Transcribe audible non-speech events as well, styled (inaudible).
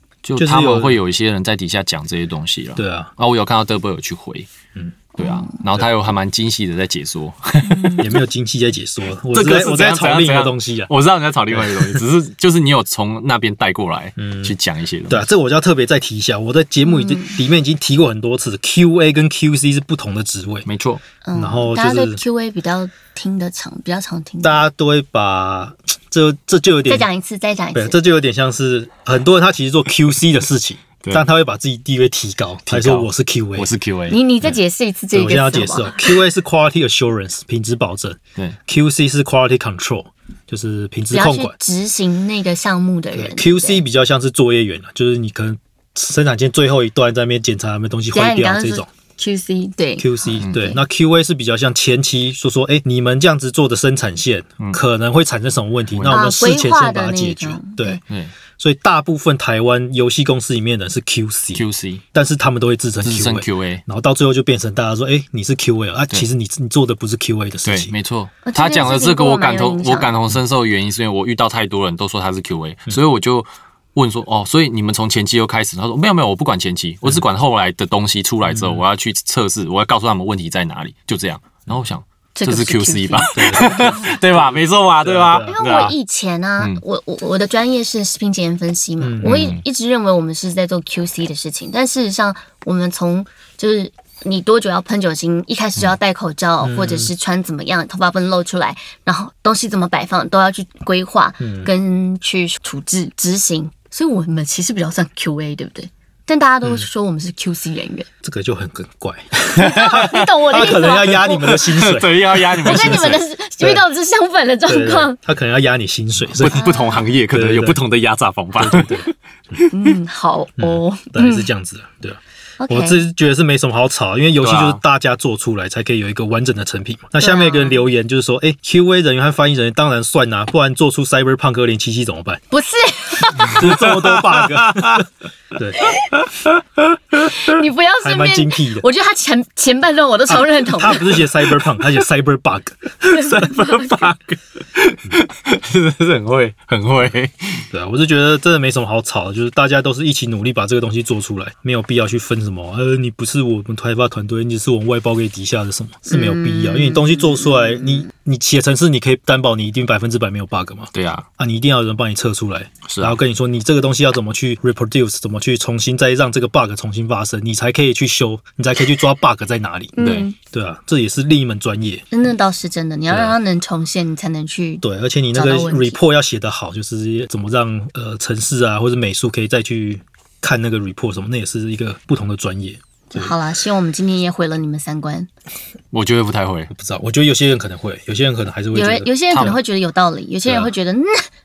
就就是他们有会有一些人在底下讲这些东西了，对啊，啊，我有看到德伯有去回，嗯，对啊，然后他有还蛮惊喜的在解说，也没有精细在解说，我 (laughs) 这是个在是我怎在样怎炒样另一怎个样东西啊。 (laughs) 我知道你在吵另外一个东西，只是就是你有从那边带过来，去讲一些东嗯西对啊，这我就要特别再提一下，我在节目已嗯经里面已经提过很多次，QA 跟 QC 是不同的职位，没错，嗯，然后就大家对是 Q&A 比较听得长，比较常听大的。家都会把这这就有再点讲一次，再讲一对，次。这就有点像是很多人他其实做 QC 的事情， (laughs) 对但他会把自己地位提高，他说我是 QA，我是 Q&A，你你再解释一次这对一我个现在词要好不解好释哦，QA 是 Quality Assurance 品质保证对， ，QC 是 Quality Control 就是品只质要控去管执行那个项目的对人。对，QC 比较像是作业员了，就是你可能生产线最后一段在那边检查有没有东西等一下坏你刚掉这刚是种。 QC 对 QC 对，那 QA 是比较像前期说说，哎，你们这样子做的生产线可嗯能会产生什么问题，那我啊们事前规划先的把它那解决种。对对，对所以大部分台湾游戏公司里面的人是 QC， ，QC 但是他们都会自称资深 QA， QA。然后到最后就变成大家说，哎、你是 QA 啊，其实你你做的不是 QA 的事对，情。没错呃，他这件讲的事这情个对我我感蛮有同影我响感同身受的原因，是因为我遇到太多人都说他是 QA，所以我就问说，哦，所以你们从前期又开始？他说没有没有，我不管前期，我只管后来的东西出来之后，嗯我要去测试，我要告诉他们问题在哪里，就这样。然后我想，这这个是是 QC QC 吧？ (laughs) 对吧？没错吧？对吧？对因为对啊我以前啊，嗯我我我的专业是食品检验分析嗯嘛，我一一直认为我们是在做 QC 的事情，但事实上我们从就是你多久要喷酒精，一开始就要戴口罩，嗯或者是穿怎么样，头发不能露出来，然后东西怎么摆放都要去规划嗯跟去处置执行，所以我们其实比较算 QA，对不对？但大家嗯都说我们是 QC 人 (laughs) 员，这个就很很怪，你懂我的他意思可能吗要？压你们的 (laughs) 薪水，对，要压你们我薪跟你水们的是遇到的是相反的状对对况对，他可能要压你薪水， (laughs) 所以不不同行业可能对对有对不同的压榨方法。嗯，好哦，大概是这样子的，对啊吧？ OK 我自己觉得是没什么好吵，因为游戏对啊就是大家做出来才可以有一个完整的成品嘛。那下面有个人留言就是说，哎、q a 人员和翻译人员当然算啦、不然做出 Cyberpunk 2077怎么办？ (laughs) 不是。就是这么多 bug，对， (laughs) (laughs) 你不要还顺蛮精辟便。的。啊我觉得他前前半段我都超认同的，他不是写 Cyberpunk，他写 Cyberbug， bug，真的 (laughs) 是很会，很会。对啊，我是觉得真的没什么好吵的，就是大家都是一起努力把这个东西做出来，没有必要去分什么，呃，你不是我们开发团队，你是我们外包给底下的什么是没有必要，因为你东西做出来，你你写程式，你可以担保你一定百分之百没有 bug 嘛。对啊，啊，你一定要有人帮你测出来，是啊然后跟你说你这个东西要怎么去 reproduce，怎么去重新再让这个 bug 重新发生，你才可以去修，你才可以去抓 bug 在哪嗯里。对，对啊，这也是另一门专业。那倒是真的，你要让它能重现，你才能去。对，而且你那个找到问题 report 要写得好，就是怎么让呃城市啊或者美术可以再去看那个 report 什么，那也是一个不同的专业。好啦，希望我们今天也毁了你们三观。我觉得不太会。不知道，我觉得有些人可能会，有些人可能还是会有觉人得，有些人可能会觉得有道理，有些人会觉得，嗯，